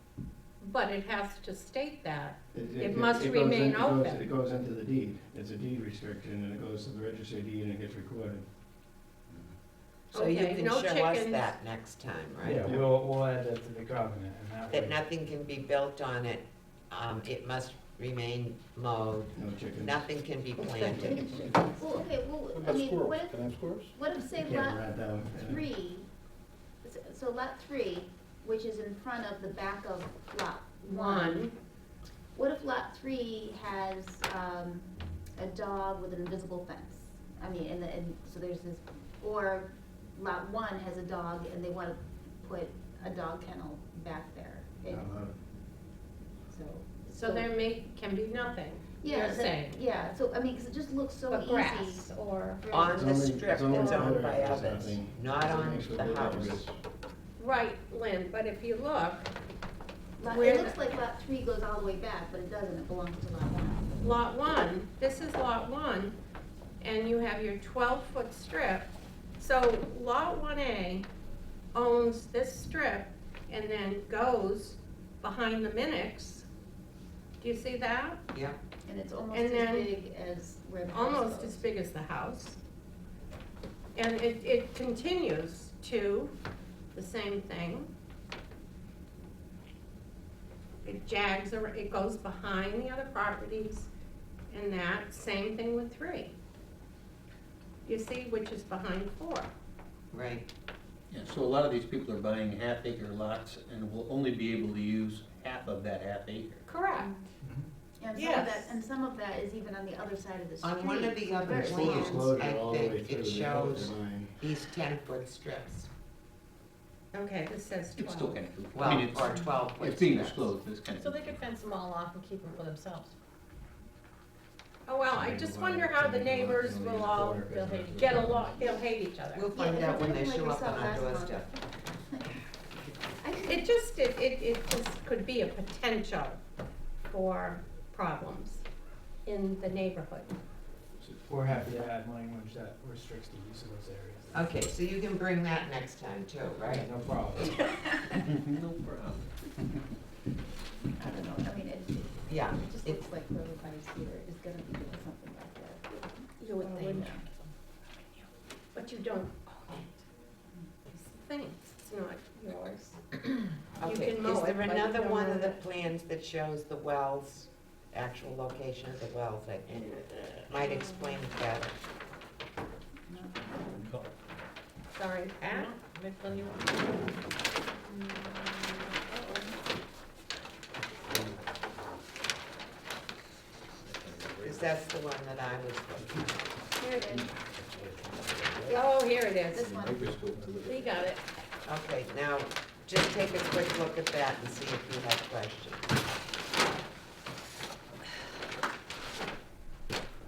But it has to state that. It go- must goes in- remain it goes- open. It goes into the deed, it's a deed restriction, and it goes to the registry of deed and it gets recorded. So you Okay, can no show us chickens. that next time, right? Yeah, we'll, we'll add that to the covenant, and that way. That nothing can be built on it, um, it must remain mowed, No chickens. nothing can be planted. Well, okay, well, What I about mean, squirrels? what, Can I have squirrels? what if say Can't lot rat that one. three, so- so lot three, which is in front of the back of lot one. One, What if lot three has, um, a dog with an invisible fence? I mean, and, the- and, so there's this, or lot one has a dog and they wanna put a dog kennel back there. Not Uh-huh. And allowed. So. so there may, can be nothing, Yeah, you're so- saying. Yeah, so, I mean, 'cause it just looks so But easy. grass or, for- On the only- strip it's only that's owned better by if there's others, nothing. not It's on next to the the house. house. right, Lynn, but if you look, Lot, Where it the- looks like lot three goes all the way back, but it doesn't, it belongs to lot one. lot one, this is lot one, and you have your twelve-foot strip. So lot one A owns this strip and then goes behind the Minix. Do you see that? Yeah, And it's almost And as then- big as where the house Almost as goes. big as the house. And it, it continues to the same thing. It jags, ar- it goes behind the other properties and that, same thing with three. You see, which is behind four. right. Yeah, so a lot of these people are buying half acre lots and will only be able to use half of that half acre. Correct. And some of that, Yes. and some of that is even on the other side of the street. On one of the other It's full plans, disclosure I all the way think through. it They don't shows deny. these ten-foot strips, Okay, this says It's still twelve. kind of cool. I well, mean, it's, or twelve-foot strips. it's being disclosed, it's kind of. So they could fence them all off and keep them for themselves. Oh, well, I just wonder how the neighbors will all get along, they'll hate each other. We'll find Yeah, out when they something show like up on yourself our last month. doorstep. I just- It just, it, it, it just could be a potential for problems in the neighborhood. We're happy to add language that restricts the use of those areas. Okay, so you can bring that next time too, right? No problem. No problem. I don't know, I mean, it, it Yeah, just it's, looks like everybody's here is gonna be doing something like that. You Oh, would think, Yeah. but you don't own it. It's the thing, it's not yours. You okay, can mow is it, there but you another don't one own of the it. plans that shows the wells, actual location of the wells, that might explain it better? Sorry, Pat. Which one you want? Because that's the one that I was looking at. Here it is, Oh, here it is. this one, Microscope to look We at. got it. Okay, now, just take a quick look at that and see if you have questions.